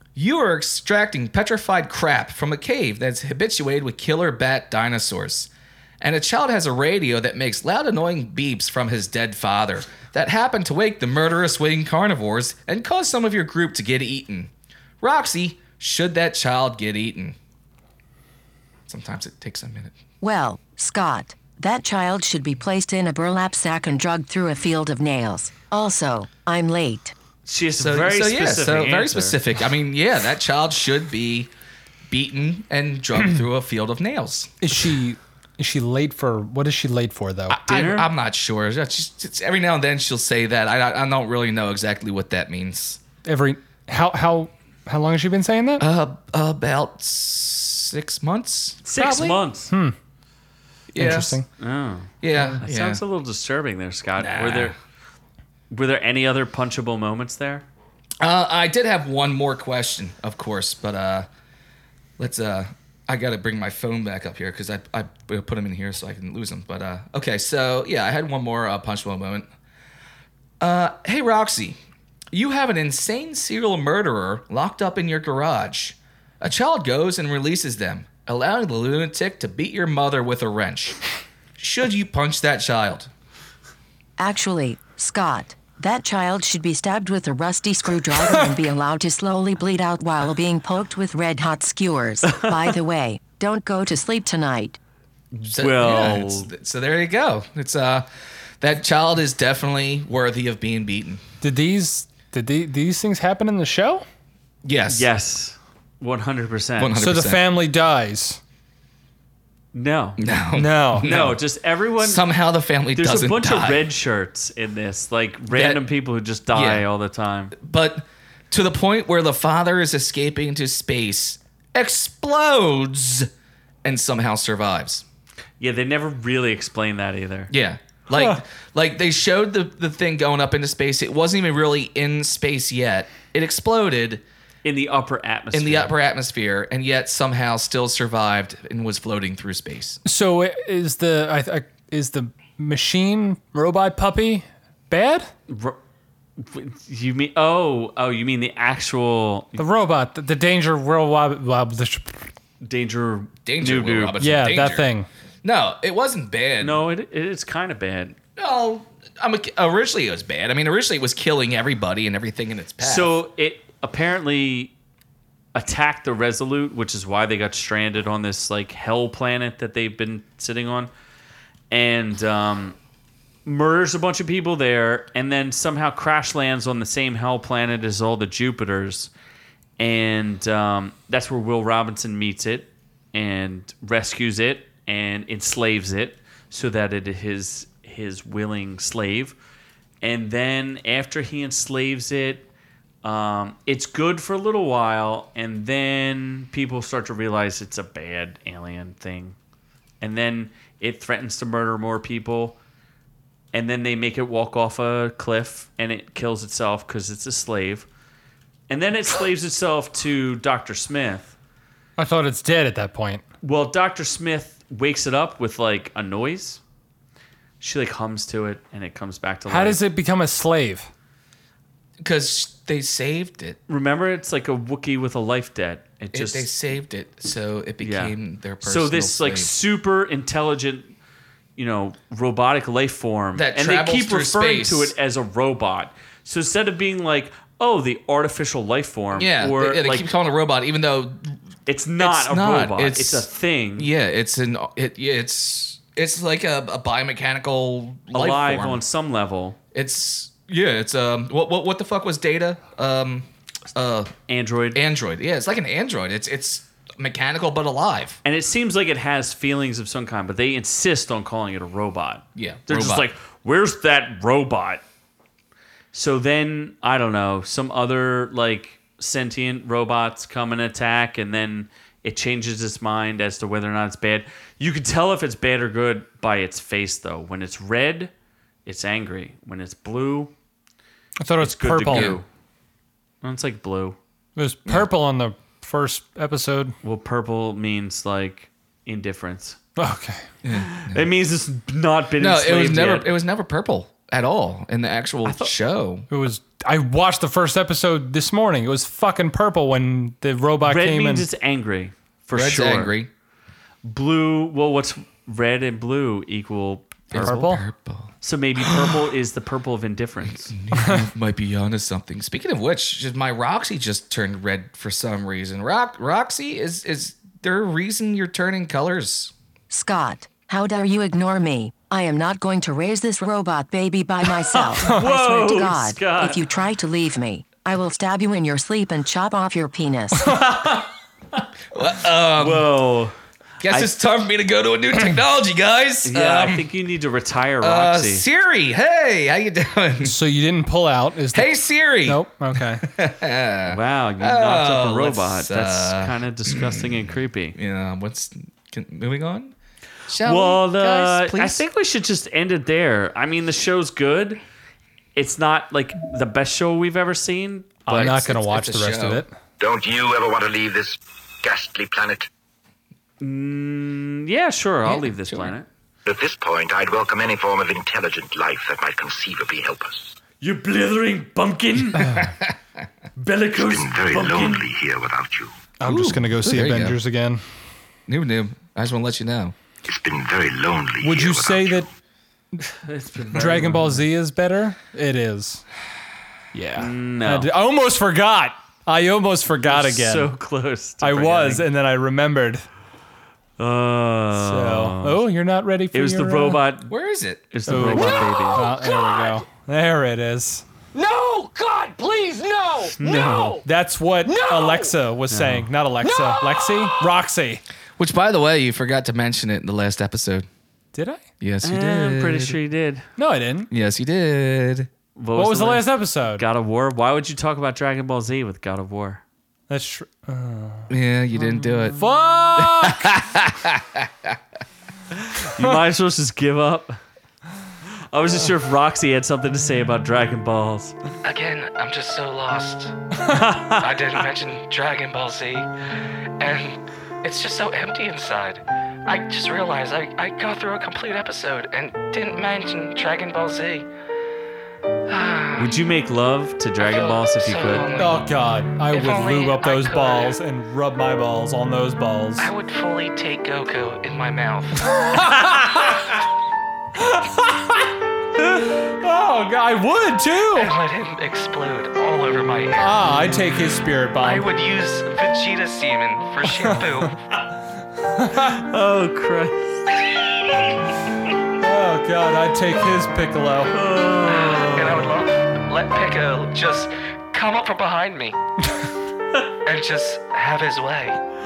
you are extracting petrified crap from a cave that's habituated with killer bat dinosaurs. And a child has a radio that makes loud, annoying beeps from his dead father that happen to wake the murderous winged carnivores and cause some of your group to get eaten. Roxy, should that child get eaten? Sometimes it takes a minute. Well, Scott, that child should be placed in a burlap sack and dragged through a field of nails. Also, I'm late. She has So, a very so specific. yeah, so very answer. specific. I mean, yeah, that child should be beaten and drugged through a field of nails. Is she is she late for what is she late for though? I, Dinner? I'm not sure. It's just- it's- every now and then she'll say that. I, I- I don't really know exactly what that means. Every how how how long has she been saying that? Uh, about six months. Six probably? Hmm. months. Yeah. Interesting. Yeah. yeah. Sounds a little disturbing there, Scott. Were there were there any other punchable moments there? Uh, I did have one more question, of course, but uh, let's. Uh, I got to bring my phone back up here because I, I put them in here so I can lose them. But uh, okay, so yeah, I had one more uh, punchable moment. Uh, hey, Roxy, you have an insane serial murderer locked up in your garage. A child goes and releases them, allowing the lunatic to beat your mother with a wrench. Should you punch that child? Actually, Scott, that child should be stabbed with a rusty screwdriver and be allowed to slowly bleed out while being poked with red hot skewers. By the way, don't go to sleep tonight. So, Well- it's- so there you go. It's uh, that child is definitely worthy of being beaten. Did these did the, these things happen in the show? Yes. Yes. One hundred percent. 100%. So the family dies. No. No. No. No, just everyone Somehow the family there's doesn't a bunch die. of red shirts in this, like random people who just die Yeah. all the time. but to the point where the father is escaping into space, explodes, and somehow survives. Yeah, they never really explain that either. Yeah. Like Huh. like they showed the, the thing going up into space. It wasn't even really in space yet. It exploded In the upper atmosphere. in the upper atmosphere and yet somehow still survived and was floating through space. So i- is the I, I, is the machine robot puppy bad? You mean oh oh you mean the actual The robot, the, the danger world robot. danger Danger, noob Will noob. Robinson, Yeah, danger. that thing. No, it wasn't bad. No, it it's kind of bad. Well, I'm a, originally it was bad. I mean, originally it was killing everybody and everything in its path. So it apparently attacked the Resolute, which is why they got stranded on this like hell planet that they've been sitting on, and um, murders a bunch of people there, and then somehow crash lands on the same hell planet as all the Jupiters, and um, that's where Will Robinson meets it and rescues it and enslaves it so that it is his his willing slave. And then after he enslaves it, um, it's good for a little while, and then people start to realize it's a bad alien thing. And then it threatens to murder more people. And then they make it walk off a cliff and it kills itself because it's a slave. And then it slaves itself to Dr. Smith. I thought it's dead at that point. Well, Dr. Smith wakes it up with like a noise. She like hums to it and it comes back to life. How does it become a slave? because they saved it, Remember, it's like a Wookiee with a life debt. It It- just they saved it, so it became their personal. so this like slave. super intelligent you know robotic life form That and they travels keep through referring to space. it as a robot so instead of being like oh the artificial life form yeah, or they, yeah, they like keep calling it a robot, even though it's not It's a not. robot it's, It's- a thing yeah, it's an it yeah, it's it's like a, a biomechanical life alive form. on some level It's yeah, it's um what what what the fuck was Data um uh android android yeah, it's like an android. It's it's mechanical but alive. and it seems like it has feelings of some kind but they insist on calling it a robot Yeah, they're just robot. like where's that robot so then i don't know some other like sentient robots come and attack, and then it changes its mind as to whether or not it's bad. You can tell if it's bad or good by its face, though. When it's red, it's angry. When it's blue, I thought it was it's good purple. to It go. Well, It's like blue. was purple on the first episode. Well, purple means like indifference. Okay. It means it's not been No, it enslaved was never. yet. It was never purple at all in the actual show. It was. I watched the first episode this morning. It was fucking purple when the robot red came means and it's angry for Red's sure. angry. Blue. Well, what's red and blue equal? purple. Purple. So maybe purple is the purple of indifference. Might be onto something. Speaking of which, just- my Roxy just turned red for some reason. Rock Roxy is is there a reason you're turning colors? Scott, how dare you ignore me? I am not going to raise this robot baby by myself. I swear Whoa, to God, Scott. if you try to leave me, I will stab you in your sleep and chop off your penis. Um, Whoa. Guess it's time for me to go to a new technology, guys. Yeah, I Um, think you need to retire, uh, Roxy. Siri, hey, how you doing? So you didn't pull out. Is the, Hey Siri. Nope. Okay. wow, you knocked up a Oh, robot. let's, That's uh, kind of disgusting and creepy. Yeah, what's can, moving on? Shall Well, we, the, guys, I please? think we should just end it there. I mean, the show's good. It's not like the best show we've ever seen. I'm not it's- gonna it's- watch it's the a rest of show. it. Don't you ever want to leave this ghastly planet? Yeah, sure. I'll Yeah, leave this sure. planet. At this point, I'd welcome any form of intelligent life that might conceivably help us. You blithering bumpkin. Bellicose Been very lonely here without you. I'm Ooh, just gonna go ooh, see there you go. Avengers again. Noob noob. I just want to let you know. It's been very lonely. Would here you without say that It's been very Dragon Ball Z is better? It is. Yeah. I, No. d- I almost forgot. I almost forgot again. So close. To I was, forgetting. and then I remembered. Uh, So, oh, you're not ready for it was the your, uh, robot. Where is it? It's the robot Oh, there we go. There it is. No, God, please, no, no. That's what Alexa was saying. Not Alexa. Lexi? Roxy. Which, by the way, you forgot to mention it in the last episode. Did I? Yes, you baby. Yeah, did. I'm pretty sure you did. No, I didn't. Yes, you did. What was the last episode? God of War? Why would you talk about Dragon Ball Z with God of War? That's tr- uh, Yeah, you didn't do it. Fuck! You might as well just give up. I wasn't sure if Roxy had something to say about Dragon Balls. Again, I'm just so lost. I didn't mention Dragon Ball Z, and it's just so empty inside. I just realized I, I got through a complete episode and didn't mention Dragon Ball Z. Would you make love to Dragon Balls if you So could? lonely. Oh, God. I If would only lube up I those could. balls and rub my balls on those balls. I would fully take Goku in my mouth. Oh, God, I would and too. let him explode all over my hair. Ah, I'd take his spirit bomb. I would use Vegeta semen for shampoo. Oh Christ! Oh, God, I'd take his piccolo. And I would love let Piccolo just come up from behind me and just have his way.